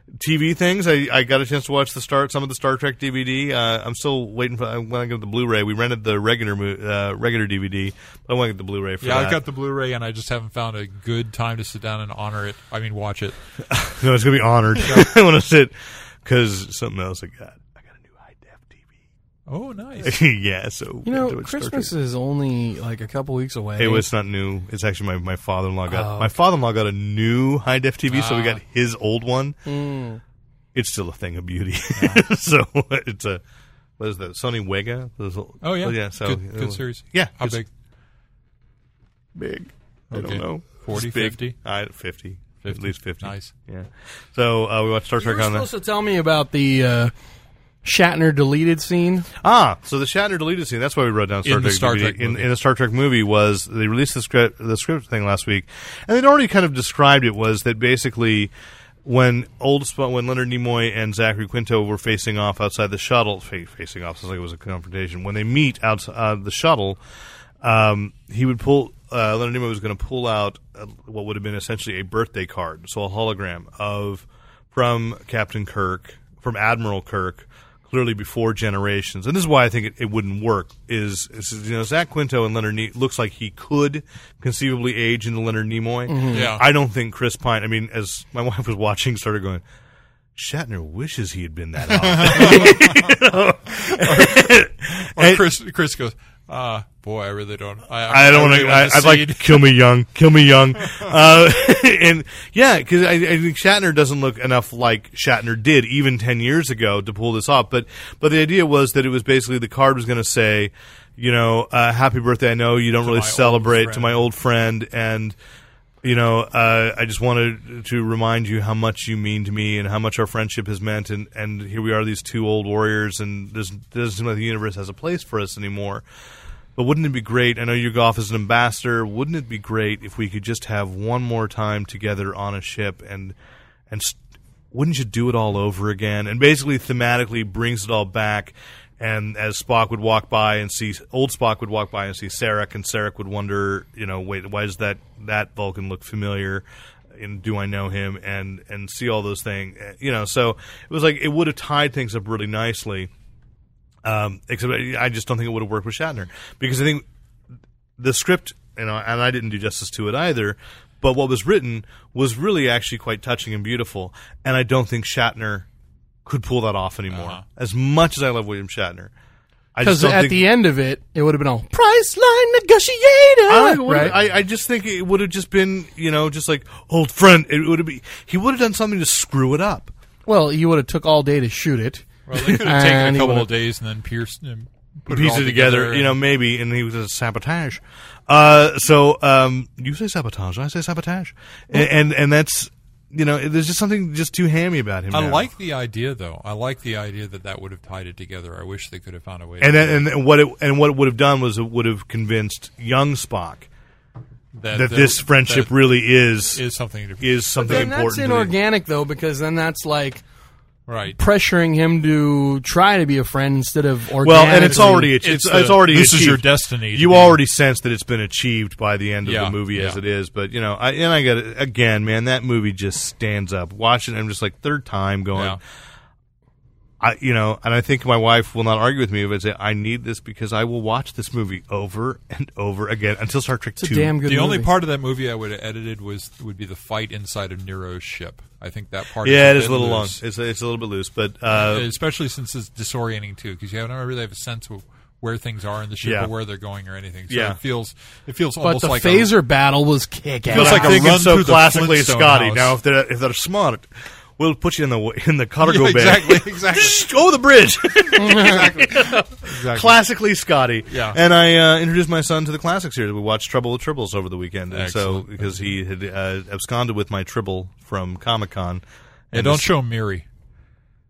TV things. I, I got a chance to watch the start some of the Star Trek DVD. Uh, I'm still waiting for when I get the Blu-ray. We rented the regular mo- uh, regular DVD. But I want to get the Blu-ray for yeah, that. I've got the Blu-ray, and I just haven't found a good time to sit down and honor it. I mean, watch it. no, it's gonna be honored. I want to sit because something else I got. I got a new high def Oh, nice. TV. yeah, so You we know, have to watch Star Christmas Trek. is only like a couple weeks away. Hey, well, it's not new. It's actually my, my father in law got Oh. my father in law got a new high def TV, so we Ah. Hmm. got his old one. It's still a thing of beauty. so it's a what is that Sony Wega? Those old- Oh yeah, yeah. So uh, good, good series. Yeah, how it's big? Big. I Okay. don't know. 40, It's big. 50? I, 50, 50. At least fifty. Nice. Yeah. So uh, we watched Star you were Trek on supposed that. to tell me about the uh, Shatner deleted scene. Ah, so the Shatner deleted scene. That's why we wrote down Star In the Trek. Star DVD. Trek in, movie. in the Star Trek movie was they released the script the script thing last week, and they'd already kind of described it was that basically when old Sp- when Leonard Nimoy and Zachary Quinto were facing off outside the shuttle fa- facing off sounds like it was a confrontation when they meet outside uh, the shuttle, um, he would pull. Uh, Leonard Nimoy was going to pull out uh, what would have been essentially a birthday card, so a hologram of from Captain Kirk, from Admiral Kirk, literally before Generations, and this is why I think it, it wouldn't work. Is, is you know Zach Quinto and Leonard ne- looks like he could conceivably age into Leonard Nimoy. Yeah. I don't think Chris Pine. I mean, as my wife was watching, started going. Shatner wishes he had been that odd. Or Chris, Chris goes, uh, boy, I really don't. I, I don't want really to. I'd see like it." kill me young, kill me young, uh, and yeah, because I, I think Shatner doesn't look enough like Shatner did even ten years ago to pull this off. But but the idea was that it was basically the card was going to say, you know, uh, happy birthday. I know you don't really my old celebrate to friend. my old friend, and you know, uh, I just wanted to remind you how much you mean to me and how much our friendship has meant. And, and here we are, these two old warriors, and there's, doesn't seem like the universe has a place for us anymore. But wouldn't it be great? I know you golf as an ambassador. Wouldn't it be great if we could just have one more time together on a ship and and st- wouldn't you do it all over again? And basically, thematically, brings it all back. And as Spock would walk by and see old Spock would walk by and see Sarek, and Sarek would wonder, you know, wait, why does that that Vulcan look familiar? And do I know him? And and see all those things, Uh, you know. So it was like it would have tied things up really nicely. Um, except I I just don't think it would have worked with Shatner because I think the script, you know, and I didn't do justice to it either. But what was written was really actually quite touching and beautiful, and I don't think Shatner could pull that off anymore. As much as I love William Shatner, I Because just don't at think, the end of it, it would have been all price line negotiator. I, don't think it would've- right? I, I just think it would have just been, you know, just like old friend. It would have been. He would have done something to screw it up. well, you would have took all day to shoot it. Well, they could have taken And a he couple would've- of days and then pierced and put piece all it together, you know, maybe, and he was a sabotage. Uh, so um, you say sabotage, I say sabotage, and, and and that's you know, there's just something just too hammy about him. I now. like the idea, though. I like the idea that that would have tied it together. I wish they could have found a way. and to then, and then what it and what it would have done was it would have convinced young Spock that, this friendship that really is is, is something to something Then important. that's to the- inorganic though, because then that's like right. pressuring him to try to be a friend instead of organically. Well, and it's already it's, It's it's, the- already this is achieved. your destiny to You be- already sense that it's been achieved by the end of Yeah, the movie as yeah. it is, but you know, I, and I got it again, man. That movie just stands up. Watching, it, I'm just like third time going. Yeah. I, you know, and I think my wife will not argue with me if I say I need this because I will watch this movie over and over again until Star Trek it's a Two. damn good. The only movie. part of that movie I would have edited was would be the fight inside of Nero's ship. I think that part. yeah, it bit is a little long. loose. It's it's a little bit loose, but uh, especially since it's disorienting too, because you don't really have a sense of where things are in the ship Yeah. or where they're going or anything. So Yeah. it feels it feels but almost the like a- phaser battle was kick But ass. Feels like I'm a thinking run so through the classically Flintstone Scotty. house. Now, if they're if they're smart, we'll put you in the in the cargo Yeah, bay. exactly, exactly. Go the bridge. exactly. classically Scotty. Yeah. And I uh, introduced my son to the classics here. We watched Trouble with Tribbles over the weekend, and so Excellent. because he had uh, absconded with my Tribble from Comic Con. Yeah, don't show Miri.